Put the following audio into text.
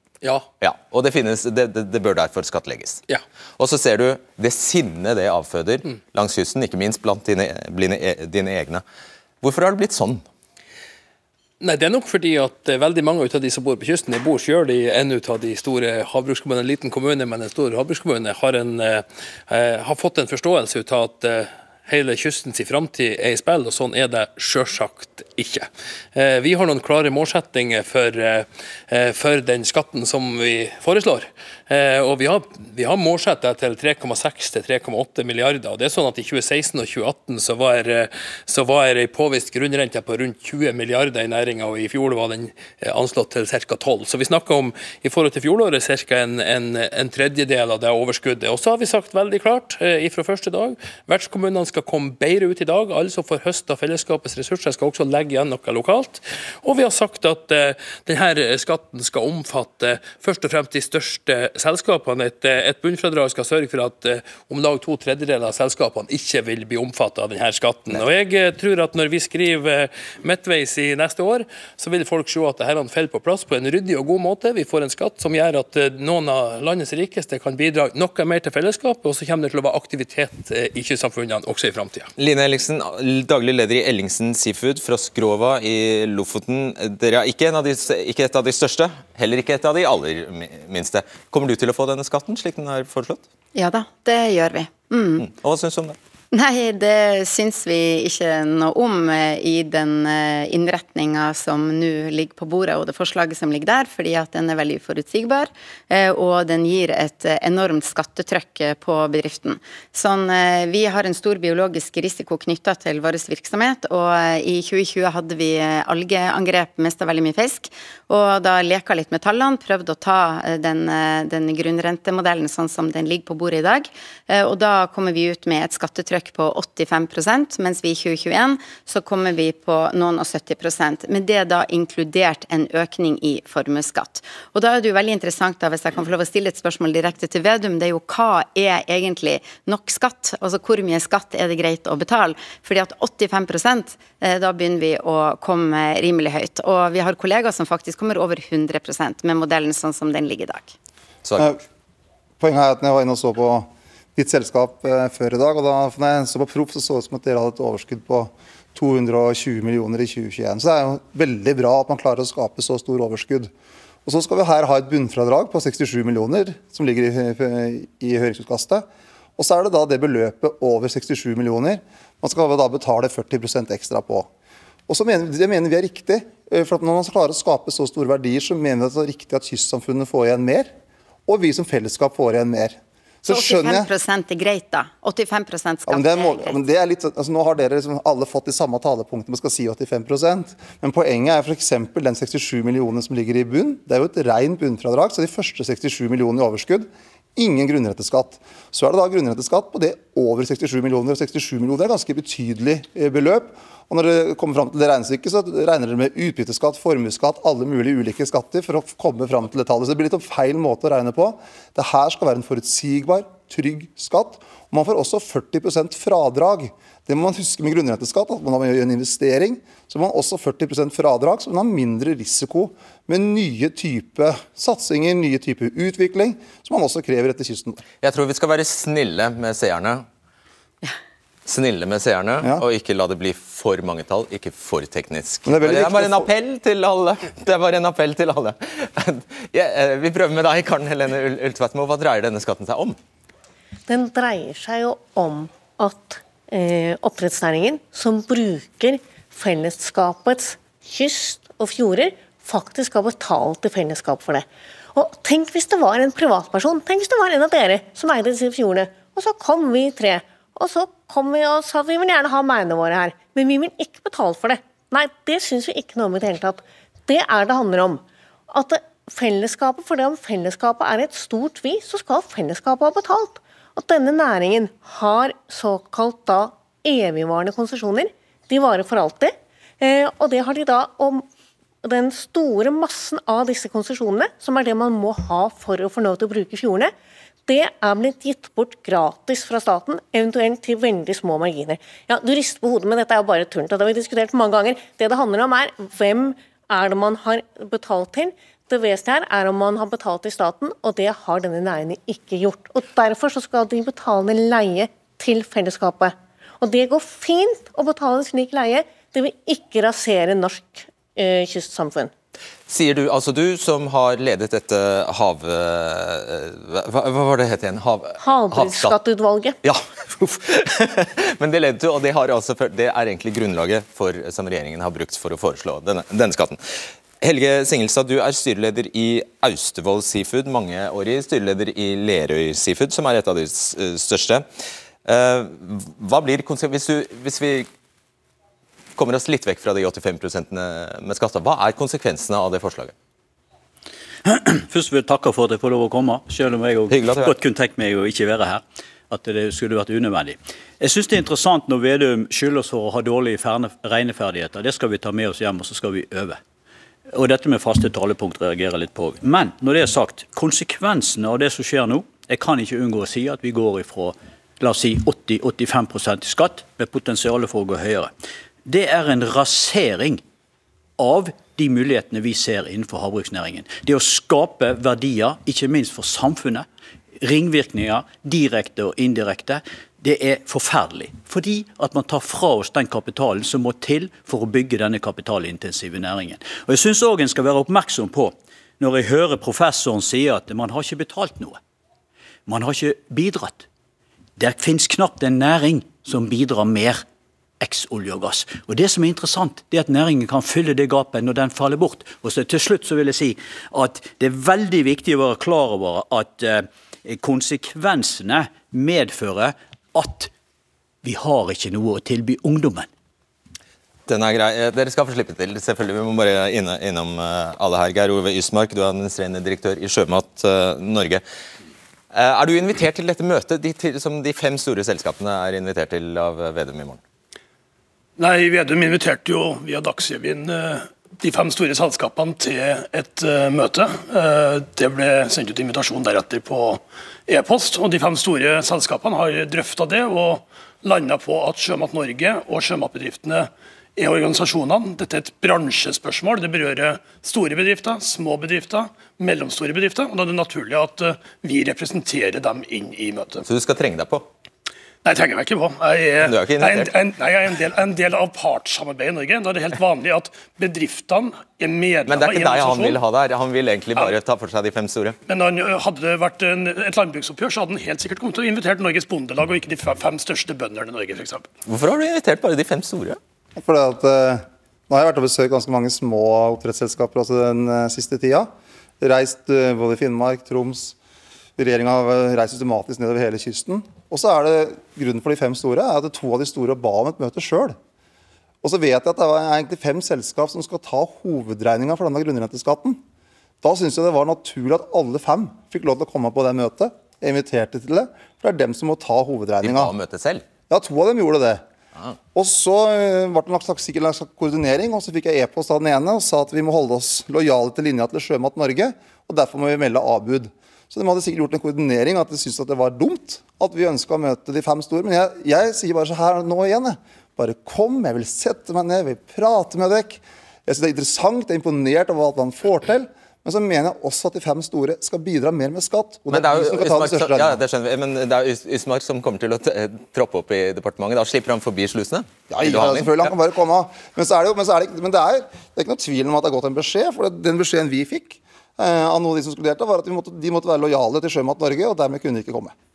Ja. ja. Og det, finnes, det, det, det bør derfor skattlegges. Ja. Og så ser du det sinnet det avføder mm. langs kysten, ikke minst blant dine, dine, dine egne. Hvorfor har det blitt sånn? Nei, Det er nok fordi at eh, veldig mange av de som bor på kysten, de bor selv i en av de store havbrukskommunene. En liten kommune, men en stor havbrukskommune har, en, eh, har fått en forståelse ut av at eh, hele kystens framtid er i spill, og sånn er det sjølsagt ikke. Eh, vi har noen klare målsettinger for, eh, for den skatten som vi foreslår. Eh, og vi har, vi har målsettet til 3,6 til 3,8 milliarder. og det er sånn at I 2016 og 2018 så var, så var påvist grunnrente på rundt 20 milliarder i næringa, og i fjor var den anslått til ca. 12. Så vi snakker om i forhold til fjoråret ca. En, en, en, tredjedel av det overskuddet. Og så har vi sagt veldig klart fra første dag vertskommunene skal komme bedre ut i dag. Alle som får høste av fellesskapets ressurser, skal også legge igjen noe lokalt. Og vi har sagt at uh, denne skatten skal omfatte først og fremst de største selskapene. Et, eh, et bunnfradrag skal sørge for at uh, om lag to tredjedeler av selskapene ikke vil bli omfattet av denne skatten. Og jeg tror at når vi skriver midtveis i neste år, så vil folk se at dette faller på plass på en ryddig og god måte. Vi får en skatt som gjør at noen av landets rikeste kan bidra noe mer til fellesskapet, og så kommer det til å være aktivitet i kystsamfunnene også i framtida. Line Ellingsen, daglig leder i Ellingsen Seafood fra Skrova i Lofoten. Dere er ikke, de, ikke, et av de største, heller ikke et av de aller minste. Kommer du til å få denne skatten, slik den er foreslått? Ja da, det gjør vi. Mm. Mm. Og Hva syns du om det? Nei, det syns vi ikke noe om eh, i den eh, innretninga som nå ligger på bordet, og det forslaget som ligger der, fordi at den er veldig forutsigbar, eh, og den gir et enormt skattetrykk på bedriften. Sånn, Vi har en stor biologisk risiko knytta til vår virksomhet, og i 2020 hadde vi algeangrep, mista veldig mye fisk, og da leka litt med tallene, prøvde å ta den, den grunnrentemodellen sånn som den ligger på bordet i dag, og da kommer vi ut med et skattetrykk økt på 85% mens vi i 2021 så kommer vi på noen og 70% Men det er da inkludert en økning i formuesskatt. Og da er det jo veldig interessant, da, hvis jeg kan få lov å stille et spørsmål direkte til Vedum, det er jo hva er egentlig nok skatt? Altså hvor mye skatt er det greit å betale? Fordi at 85 eh, da begynner vi å komme rimelig høyt. Og vi har kollegaer som faktisk kommer over 100% med modellen sånn som den ligger i dag. Så. Poenget er at når jeg var inne og så på ditt selskap eh, før i dag. og da når jeg så på Proff, så så det ut som at dere hadde et overskudd på 220 millioner i 2021. Så det er jo veldig bra at man klarer å skape så stor overskudd. Og Så skal vi her ha et bunnfradrag på 67 millioner, som ligger i, i høringsutkastet. Og så er det da det beløpet over 67 millioner man skal da betale 40% ekstra på. Og så mener, Det mener vi er riktig. Eh, for Når man skal klare å skape så store verdier, så mener vi at det er riktig at kystsamfunnet får igjen mer, og vi som fellesskap får igjen mer. Så, så 85 er greit, da? 85 skatt ja, det er, mål, ja, det er litt, altså Nå har dere liksom alle fått de samme talepunktene man skal si 85% Men poenget er f.eks. den 67 millionene som ligger i bunn. Det er jo et rent bunnfradrag. Så de første 67 millionene i overskudd Ingen grunnrenteskatt. Så er det da grunnrenteskatt på det over 67 millioner. 67 millioner er ganske betydelig eh, beløp. Og når det kommer fram til det regnestykket, så regner dere med utbytteskatt, formuesskatt, alle mulige ulike skatter for å komme fram til det tallet. Så det blir litt feil måte å regne på. Det her skal være en forutsigbar, trygg skatt. Og man får også 40% fradrag. Det må man huske med grunnrenteskatt. at Man gjør en investering, så må man også 40% fradrag, så man har mindre risiko med nye type satsinger, nye type utvikling, som man også krever etter kysten. Jeg tror vi skal være snille med seerne. Snille med seerne, ja. og ikke la det bli for mange tall, ikke for teknisk. Det er, det er bare en appell til alle. Det er bare en appell til alle. Ja, eh, vi prøver med deg, Karen Helene Ultveitmo. Hva dreier denne skatten seg om? Den dreier seg jo om at eh, oppdrettsnæringen, som bruker fellesskapets kyst og fjorder, faktisk har betalt til fellesskap for det. Og Tenk hvis det var en privatperson, tenk hvis det var en av dere som eide disse fjordene, og så kom vi tre. Og så kom vi og sa at vi vil gjerne ha meinene våre her, men vi vil ikke betale for det. Nei, det syns vi ikke noe om i det hele tatt. Det er det handler om. At fellesskapet, for det om fellesskapet er et stort vi, så skal fellesskapet ha betalt at denne næringen har såkalt da evigvarende konsesjoner. De varer for alltid. Eh, og det har de da om den store massen av disse konsesjonene, som er det man må ha for å få lov til å bruke fjordene, det er blitt gitt bort gratis fra staten, eventuelt til veldig små marginer. Ja, Du rister på hodet, men dette er jo bare tull. Det har vi diskutert mange ganger. Det det handler om, er hvem er det man har betalt til. Det vesentlige her er om man har betalt til staten, og det har denne næringen ikke gjort. Og Derfor så skal de betale leie til fellesskapet. Og Det går fint å betale en slik leie. Det vil ikke rasere norsk eh, kystsamfunn. Sier du, altså du som har ledet dette hav... Eh, hva, hva var det het igjen? Hav, Havbruksskatteutvalget. Ja, men det ledet du, og det, altså, det, er egentlig grunnlaget for, som regjeringen har brukt for å foreslå denne, denne skatten. Helge Singelstad, du er styreleder i Austevoll Seafood, mangeårig styreleder i Lerøy Seafood, som er et av de største. Eh, hva blir hvis, du, hvis vi kommer oss litt vekk fra de 85 med skatter. Hva er konsekvensene av det forslaget? Først vil jeg takke for at jeg får lov å komme, selv om jeg godt kunne tenkt meg å ikke være her. At det skulle vært unødvendig. Jeg syns det er interessant når Vedum skylder oss for å ha dårlige regneferdigheter. Det skal vi ta med oss hjem, og så skal vi øve. Og dette med faste talepunkt reagerer litt på. Men når det er sagt, konsekvensene av det som skjer nå Jeg kan ikke unngå å si at vi går ifra la oss si 80-85 i skatt, med potensial for å gå høyere det er en rasering av de mulighetene vi ser innenfor havbruksnæringen. Det å skape verdier, ikke minst for samfunnet, ringvirkninger direkte og indirekte, det er forferdelig. Fordi at man tar fra oss den kapitalen som må til for å bygge denne kapitalintensive næringen. Og Jeg syns òg en skal være oppmerksom på, når jeg hører professoren si at man har ikke betalt noe. Man har ikke bidratt. Det finnes knapt en næring som bidrar mer eks-olje og gass. Og Det som er interessant, det er at næringen kan fylle det gapet når den faller bort. Og så Til slutt så vil jeg si at det er veldig viktig å være klar over at eh, konsekvensene medfører at vi har ikke noe å tilby ungdommen. Den er grei. Eh, dere skal få slippe til. selvfølgelig. Vi må bare innom eh, alle her. Geir Ove Ysmark, du er administrerende direktør i Sjømat Norge. Er du invitert til dette møtet, de, som de fem store selskapene er invitert til av Vedum i morgen? Nei, Vedum inviterte jo via Dagsrevyen eh, de fem store selskapene til et uh, møte. Uh, det ble sendt ut invitasjon deretter på e-post. og De fem store selskapene har drøfta det og landa på at Sjømat Norge og sjømatbedriftene er organisasjonene. Dette er et bransjespørsmål. Det berører store bedrifter, små bedrifter, mellomstore bedrifter. og Da er det naturlig at uh, vi representerer dem inn i møtet. Så du skal trenge deg på? Nei, trenger jeg ikke på. Jeg er, er, ikke jeg er, en, nei, jeg er en, del, en del av partssamarbeidet i Norge. Da er det helt vanlig at bedriftene er medlemmer Men det er ikke deg han vil ha der. Han vil egentlig bare ta for seg de fem store. Men han, Hadde det vært en, et landbruksoppgjør, så hadde han helt sikkert kommet til å invitert Norges Bondelag og ikke de fem største bøndene i Norge, f.eks. Hvorfor har du invitert bare de fem store? Fordi at, uh, nå har jeg vært og besøkt ganske mange små oppdrettsselskaper også den uh, siste tida. Reist uh, både i Finnmark, Troms, Regjeringa har reist systematisk nedover hele kysten. Og så er det Grunnen for de fem store er at to av de store ba om et møte sjøl. Og så vet jeg at det er egentlig fem selskap som skal ta hovedregninga for denne grunnrenteskatten. Da syns jeg det var naturlig at alle fem fikk lov til å komme på det møtet. Jeg inviterte til det, for det er dem som må ta hovedregninga. De ba om møtet selv? Ja, to av dem gjorde det. Ah. Og så eh, ble det nok sikkert en slags koordinering, og så fikk jeg e-post av den ene og sa at vi må holde oss lojale til linja til Sjømat Norge, og derfor må vi melde avbud. Så de hadde sikkert gjort en koordinering at de syntes at det var dumt at vi ønska å møte de fem store. Men jeg, jeg sier bare så her nå igjen. Jeg. Bare kom, jeg vil sette meg ned, jeg vil prate med dere. Jeg synes Det er interessant, jeg er imponert over alt man får til. Men så mener jeg også at de fem store skal bidra mer med skatt. og det er, de som Ysmark, ta ja, det skjønner vi, Men det er Ysmark som kommer til å troppe opp i departementet. Da slipper han forbi slusene? Ja, ja selvfølgelig. Han kan bare komme. Men, så er det, jo, men, så er det, men det, er, det er ikke noe tvil om at det har gått en beskjed. For den beskjeden vi fikk, av noen av de som skulle delta, var at de måtte, de måtte være lojale til Sjømat Norge, og dermed kunne de ikke komme.